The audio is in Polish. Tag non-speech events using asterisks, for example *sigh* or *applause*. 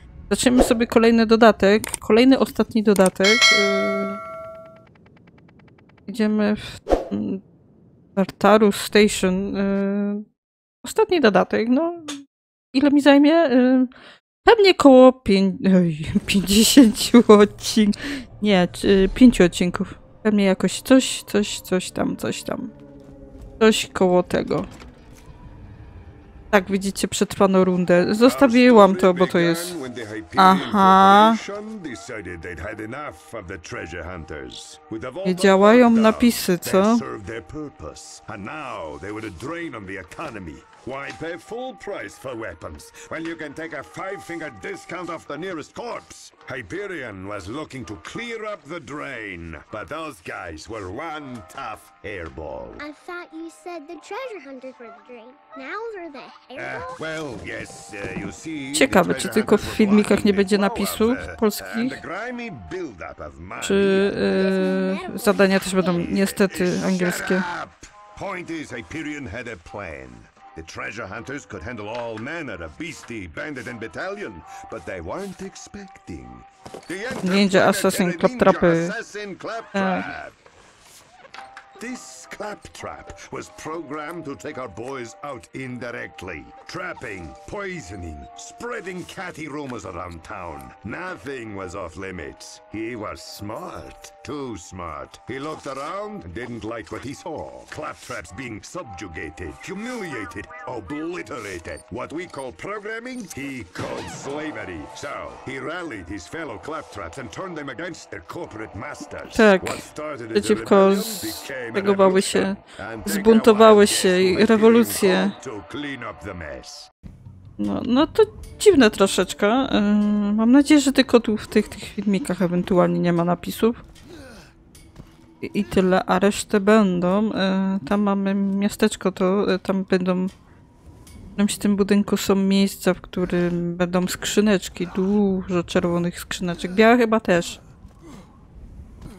zaczniemy sobie kolejny dodatek, kolejny ostatni dodatek. Yy, idziemy w mm, Tartarus Station. Yy, ostatni dodatek, no ile mi zajmie? Pewnie koło pięć, oj, *laughs* 50 odcinków, nie, czy 5 odcinków. Pewnie jakoś coś, coś, coś tam, coś tam. Coś koło tego. Tak, widzicie, przetrwano rundę. Zostawiłam to, bo to jest... Aha. Nie działają napisy, co? Why pay full price for weapons when you can take a five-finger discount off the nearest corpse? Hyperion was looking to clear up the drain, but those guys were one tough hairball. I thought you said the treasure hunters were the dream. Now they're the Uh, hairball? well, yes, uh, you see... Ciekawe, the czy tylko w filmikach nie będzie napisów uh, polskich? Czy yy, zadania też będą niestety angielskie? Point is, Hyperion had a plan. The treasure hunters could handle all manner of beastie, bandit, and battalion, but they weren't expecting. The Ninja assassin, claptrapy. ninja assassin claptrap. This claptrap was programmed to take our boys out indirectly. Trapping, poisoning, spreading catty rumors around town. Nothing was off limits. He was smart. Too smart. He looked around and didn't like what he saw. Claptraps being subjugated, humiliated, obliterated. What we call programming, he called slavery. So, he rallied his fellow claptraps and turned them against their corporate masters. Tak, What started zlegowały się, zbuntowały się i rewolucje. No, no to dziwne troszeczkę. Yy, mam nadzieję, że tylko tu w tych, tych filmikach ewentualnie nie ma napisów. I, i tyle, a resztę będą. Yy, tam mamy miasteczko, to yy, tam będą... W tym budynku są miejsca, w którym będą skrzyneczki. Dużo czerwonych skrzyneczek. Białe chyba też.